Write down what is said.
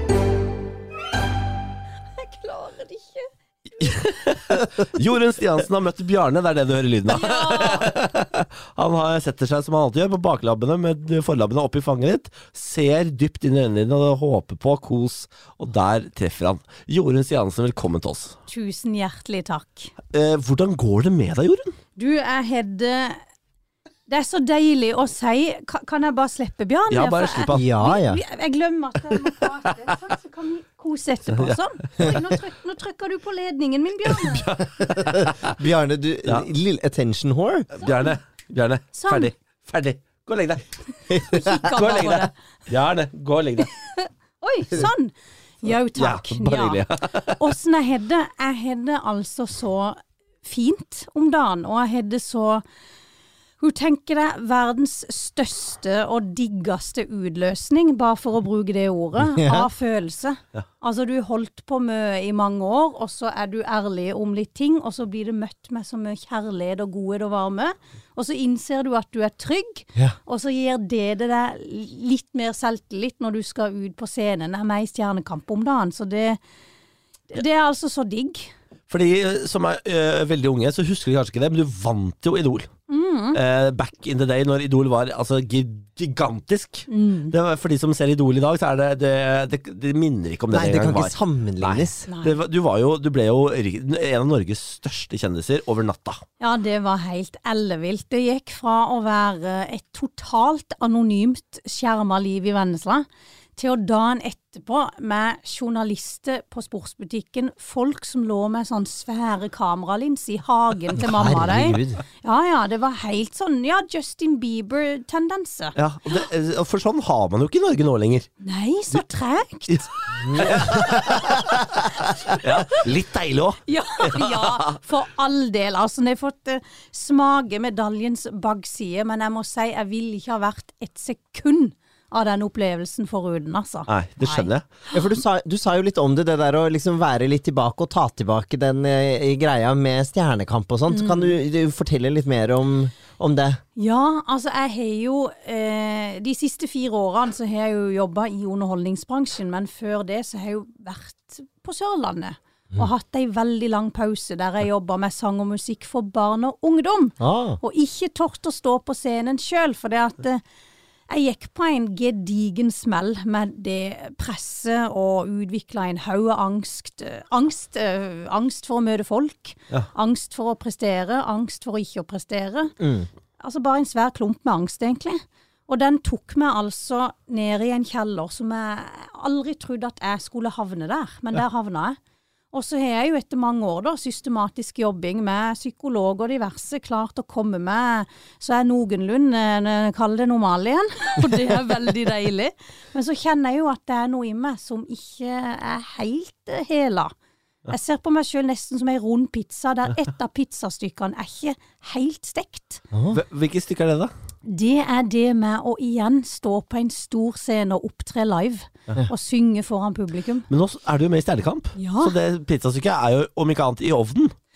Jeg klarer det ikke. Jorunn Stiansen har møtt Bjarne, det er det du hører lyden av. Han har, setter seg som han alltid gjør, på baklabbene med forlabbene opp i fanget ditt, ser dypt inn i øynene dine og håper på kos, og der treffer han. Jorunn Stiansen, velkommen til oss. Tusen hjertelig takk. Eh, hvordan går det med deg, Jorunn? Du, jeg hadde Det er så deilig å si Ka- Kan jeg bare slippe Bjørn? Ja, her, bare for slipp av. jeg- Ja, ja. Vi- Jeg glemmer at jeg må prate. Sånn, så kan vi kose etterpå. Sånn. Oi, Nå, tryk, nå trykker du på ledningen min, Bjørn. Bjarne, du Ja. Lille attention whore. Bjarne, Bjarne, Sånn. ferdig. Ferdig. Gå og legg deg. Kikker Gå og bare legg på det. deg. Bjarne, gå og legg deg. Oi, sånn. Jau, takk. sånn, Ja, bare hyggelig. Åssen jeg hadde Jeg hadde altså så fint om dagen, og jeg hadde så Hun tenker det verdens største og diggeste utløsning, bare for å bruke det ordet, Ja. av følelse. Altså, du holdt på mye i mange år, og så er du ærlig om litt ting, og så blir det møtt med så mye kjærlighet og godhet og varme. Og så innser du at du er trygg, Ja. og så gir det det deg litt mer selvtillit når du skal ut på scenen. Det er meg i Stjernekamp om dagen, så det, det er altså så digg. For de som er øh, veldig unge, så husker de kanskje ikke det, men du vant jo Idol. Mm. Eh, back in the day, når Idol var altså, gi- gigantisk. Mm. Det var, for de som ser Idol i dag, så er det Det, det, det minner ikke om det Nei, en det kan gang ikke var. sammenlignes. Nei. Det var- du, var jo, du ble jo en av Norges største kjendiser over natta. Ja, det var helt ellevilt. Det gikk fra å være et totalt anonymt skjerma liv i Vennesla, til å dagen etterpå med journalister på sportsbutikken, folk som lå med sånn svære kameralinser i hagen til mamma og de. Herregud. Ja ja, det var helt sånn ja, Justin Bieber-tendense. Ja, og det, eh, For sånn har man jo ikke i Norge nå lenger. Nei, så tregt! Litt deilig òg. Ja, ja, for all del. Altså, jeg har fått eh, smake medaljens bakside, men jeg må si jeg ville ikke ha vært et sekund av den opplevelsen foruten, altså. Nei, det skjønner jeg. Ja, for du sa, du sa jo litt om det, det der å liksom være litt tilbake og ta tilbake den eh, greia med Stjernekamp og sånt. Kan du, du fortelle litt mer om, om det? Ja, altså jeg har jo eh, De siste fire årene så har jeg jo jobba i underholdningsbransjen, men før det så har jeg jo vært på Sørlandet. Og hatt ei veldig lang pause der jeg jobba med sang og musikk for barn og ungdom. Og ikke tort å stå på scenen sjøl, for det at eh, jeg gikk på en gedigen smell med det presset og utvikla en haug av angst. eh, Angst, eh, angst for å møte folk, angst for å prestere, angst for å ikke å prestere. Altså bare en svær klump med angst, egentlig. Og den tok meg altså ned i en kjeller som jeg aldri trodde at jeg skulle havne der, men der havna jeg. Og så har jeg jo etter mange år da, systematisk jobbing med psykolog og diverse klart å komme med, så jeg er noenlunde eh, kall det normal igjen, og det er veldig deilig. Men så kjenner jeg jo at det er noe i meg som ikke er helt eh, hela. Jeg ser på meg sjøl nesten som ei rund pizza, der ett av pizzastykkene er ikke helt stekt. Hvil- Hvilke stykker er det, da? Det er det med å igjen stå på en stor scene og opptre live, og synge foran publikum. Men nå er du jo med i Stjernekamp, Ja. så det pizzastykket er jo om ikke annet i ovnen.